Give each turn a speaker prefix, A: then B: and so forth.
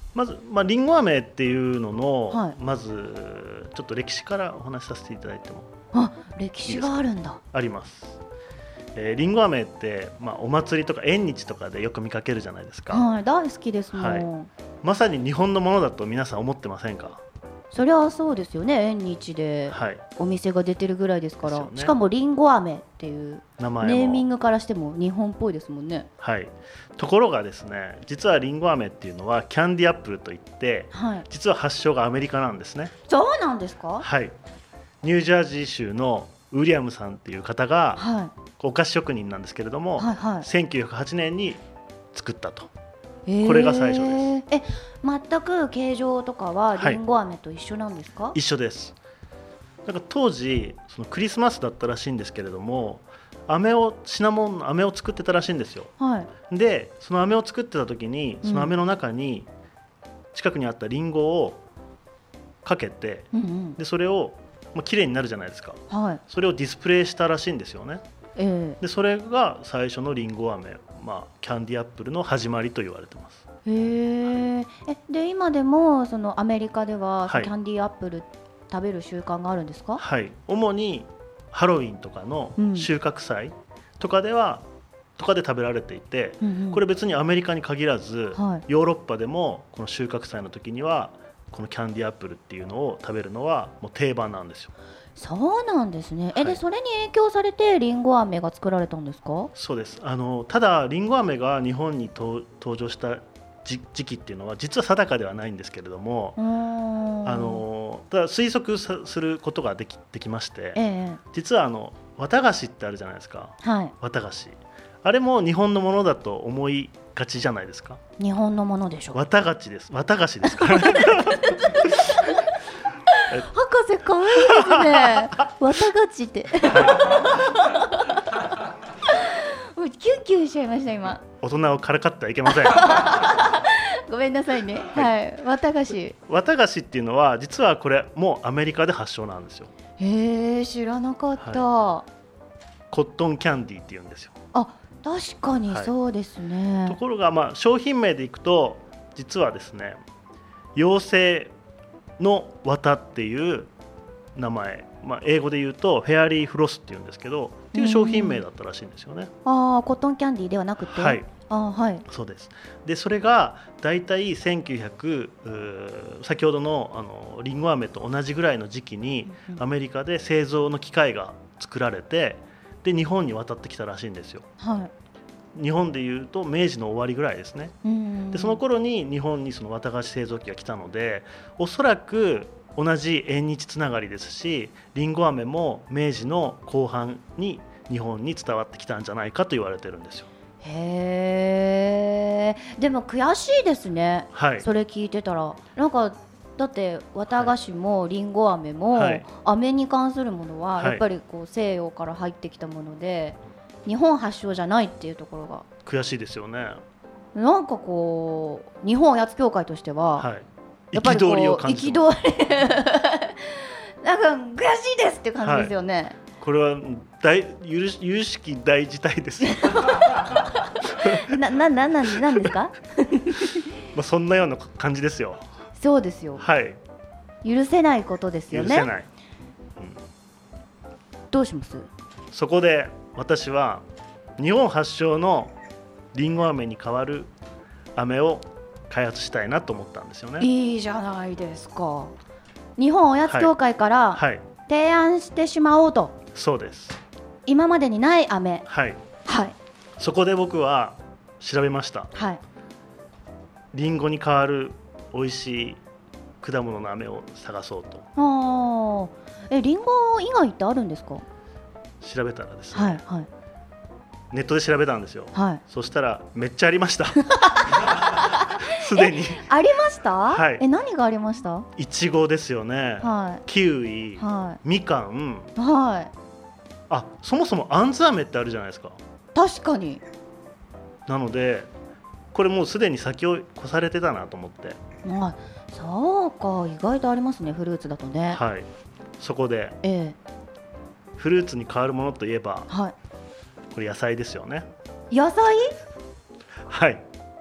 A: まず、まあ、りんご飴っていうのの、
B: はい
A: まずちょっと歴史からお話しさせていただいても
B: あ歴史があるんだ。
A: ありますえーりんご飴って、まあ、お祭りとか縁日とかでよく見かけるじゃないですか、
B: はい、大好きですもん、
A: はまさに日本のものだと皆さん思ってませんか
B: そりゃそうですよね縁日で
A: はい
B: お店が出てるぐらいですから
A: ですよね
B: しかもりんご飴っていう
A: 名前も
B: ネーミングからしても日本っぽいですもんね
A: はい、ところがですね実はりんご飴っていうのはキャンディアップルといって
B: はい
A: 実は発祥がアメリカなんですね
B: そうなんですか
A: はいニュージャージー州のウィリアムさんっていう方が
B: は
A: お菓子職人なんですけれど
B: い
A: も、
B: はいは
A: 1908年に作ったと
B: い
A: これが最初
B: ですえ全く形状とかは
A: はい
B: りんご飴と一緒なんですか、
A: 一緒ですなんか当時そのクリスマスだったらしいんですけれども飴をシナモンの飴を作ってたらしいんですよ
B: はい
A: でその飴を作ってた時に
B: うん
A: その飴の中に近くにあったリンゴをかけて
B: うん
A: でそれを、まあ綺麗になるじゃないですか
B: うんはい
A: それをディスプレイしたらしいんですよね
B: え
A: でそれが最初のリンゴ飴、まあ、キャンディアップルの始まりと言われてます
B: えへええで今でもそのアメリカでは、
A: はい
B: キャンディーアップル食べる習慣があるんですか
A: はい主にハロウィンとかの
B: うん
A: 収穫祭とかでは、とかで食べられていて
B: うんうん
A: これ別にアメリカに限らず、
B: はい
A: ヨーロッパでもこの収穫祭の時にはこのキャンディアップルっていうのを食べるのはもう定番なんですよ
B: そうなんですね。え、
A: は
B: で、
A: い
B: それに影響されて、りんご飴が作られたんですか。
A: そうですあのただりんご飴が日本にと登場した時時期っていうのは実は定かではないんですけれども、
B: うーん
A: あ。のただ推測さすることができできまして、
B: ええ、
A: 実はあの綿菓子ってあるじゃないですか
B: はい、
A: 綿菓子あれも日本のものだと思いがちじゃないですか
B: 日本のものでしょ
A: 綿菓子です綿菓子ですから ね
B: 博士可愛いですね。綿がちって。 もうキュンキュンしちゃいました、今。
A: 大人をからかってはいけません
B: ごめんなさいね。はい、綿菓子。
A: 綿菓子っていうのは実はこれもうアメリカで発祥なんですよ
B: へえ、知らなかった。
A: コットンキャンディーっていうんですよ
B: あ、確かに
A: はい
B: そうですね。
A: ところがまあ商品名でいくと実はですね妖精の綿っていう名前、まあ、英語で言うとフェアリーフロスっていうんですけどっていう商品名だったらしいんですよね。
B: ああ、コットンキャンディーではなくて。
A: はい、
B: あー、はい。
A: そうですでそれが大体1900うー先ほどのあのリンゴ飴と同じぐらいの時期に
B: うんうん
A: アメリカで製造の機械が作られてで日本に渡ってきたらしいんですよ。
B: はい。
A: 日本でいうと明治の終わりぐらいですね。
B: うん
A: でその頃に日本にその綿菓子製造機が来たのでおそらく同じ縁日つながりですしりんご飴も明治の後半に日本に伝わってきたんじゃないかと言われてるんですよ。
B: へえでも悔しいですね、
A: はい、
B: それ聞いてたらなんかだって綿菓子もりんご飴も、
A: はい
B: 飴に関するものは
A: はい
B: やっぱりこう西洋から入ってきたもので、日本発祥じゃないっていうところが
A: 悔しいですよね。
B: なんかこう日本おやつ協会としては、
A: はい、
B: やっぱりこ
A: 憤
B: う
A: りを感じてます
B: 憤り なんか悔しいですって感じですよね、
A: これは大許し許しき大事態 ですよ
B: なななななんですか
A: まあそんなような感じですよ
B: そうですよ
A: はい
B: 許せないことですよ
A: 許
B: ね
A: せない、
B: どうします
A: そこで私は日本発祥のりんご飴に代わる飴を開発したいなと思ったんですよね
B: いいじゃないですか。日本おやつ協会から
A: はい
B: 提案してしまおうと、
A: そうです
B: 今までにない飴
A: はい
B: はい
A: そこで僕は調べました
B: はい
A: リンゴに代わる美味しい果物の飴を探そうと
B: あーえリンゴ以外ってあるんですか
A: 調べたらですね、
B: はいはい
A: ネットで調べたんですよ
B: はい
A: そしたらめっちゃあり ましたすでに
B: ありました、
A: はい
B: え何がありましたはい
A: ちごですよね、
B: は
A: キウイ、
B: いは
A: みかん
B: いはい
A: あそもそもあんず飴ってあるじゃないですか
B: 確かに
A: なのでこれもうすでに先を越されてたなと思って、
B: はいそうか意外とありますねフルーツだとね、
A: はい、そこで
B: ええ
A: フルーツに変わるものといえば
B: は
A: これ野菜ですよね
B: い野菜
A: はい